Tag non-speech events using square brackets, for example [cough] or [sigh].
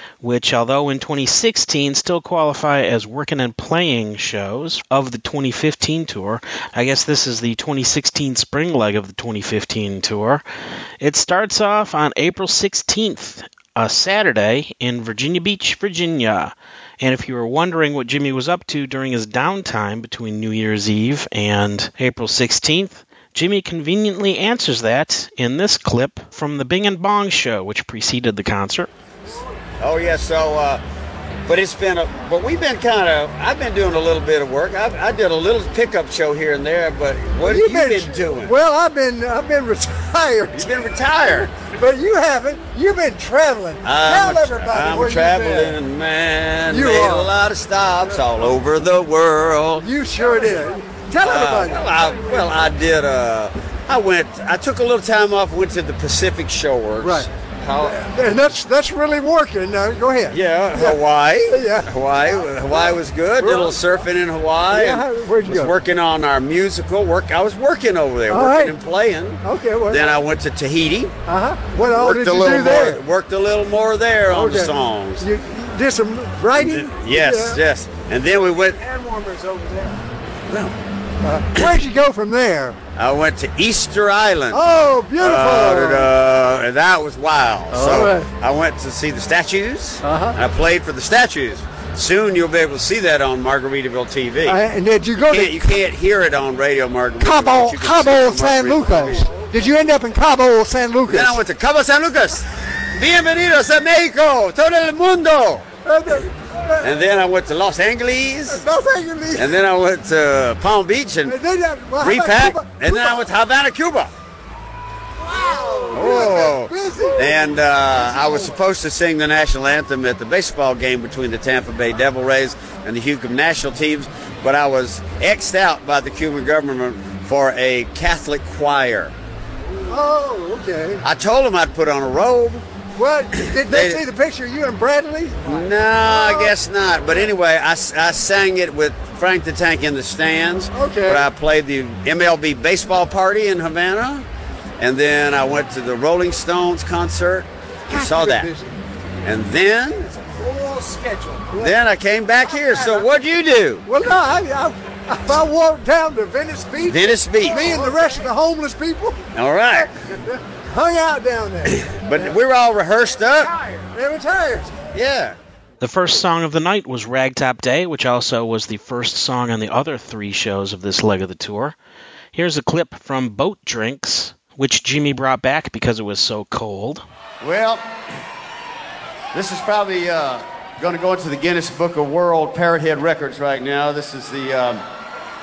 which, although in 2016 still qualify as working and playing shows of the 2015 tour, I guess this is the 2016 spring leg of the 2015 tour. It starts off on April 16th, a Saturday, in Virginia Beach, Virginia. And if you were wondering what Jimmy was up to during his downtime between New Year's Eve and April 16th, Jimmy conveniently answers that in this clip from the Bing and Bong show, which preceded the concert. Oh yeah, so uh, but it's been a but we've been kind of I've been doing a little bit of work. I, I did a little pickup show here and there, but what You've have you been- been, doing? Well, I've been I've been [laughs] retired, You've been retired. [laughs] but you haven't. You've been traveling. I'm Tell a, everybody I'm where a you've been. traveling man. You made are. a lot of stops all over the world. You sure did. Tell Uh, everybody. well, I, well, I did. Uh, I went. I took a little time off. Went to the Pacific Shores. Right. How, and that's that's really working. Now go ahead. yeah, Hawaii. [laughs] Yeah. Hawaii. Hawaii was good. Did a little surfing in Hawaii. Yeah, where'd you was go? working on our musical work. I was working over there, All working right. and playing. Okay. Well. Then I went to Tahiti. uh huh. What all worked did a you little do more. there? Worked a little more there on the songs. You, you did some writing. Yes, Yeah. yes. And then we went. Hand warmers over there. Uh, where'd you go from there? I went to Easter Island. Oh, beautiful. Uh, and that was wild. All so right. I went to see the statues. Uh-huh. And I played for the statues. Soon you'll be able to see that on Margaritaville TV. Uh, and did you go you, can't, to you can't hear it on Radio Margaritaville. Cabo, but you can see it Cabo San Lucas? Did you end up in Cabo San Lucas? Then I went to Cabo San Lucas. Bienvenidos a Mexico, todo el mundo. And then I went to Los Angeles. You, Lee. And then I went to Palm Beach and And then, uh, well, repack. Cuba? And then I went to Havana, Cuba. Oh. Busy. And uh, I was supposed to sing the national anthem at the baseball game between the Tampa Bay Devil Rays and the Houston national teams, but I was X'd out by the Cuban government for a Catholic choir. Oh, okay. I told them I'd put on a robe. Well, did they They- see the picture of you and Bradley? No, I guess not. But anyway, I, I sang it with Frank the Tank in the stands. Okay. But I played the MLB baseball party in Havana. And then I went to the Rolling Stones concert. We saw that. And then, Full schedule. then I came back here. So what'd you do? Well, no, I, I, if I walked down to Venice Beach, Venice Beach. me and the rest of the homeless people All right. [laughs] hung out down there. [coughs] But we were all rehearsed up. They were tired. Yeah. The first song of the night was Ragtop Day, which also was the first song on the other three shows of this leg of the tour. Here's a clip from Boat Drinks, which Jimmy brought back because it was so cold. Well, this is probably uh, going to go into the Guinness Book of World Parrothead Records right now. This is the um,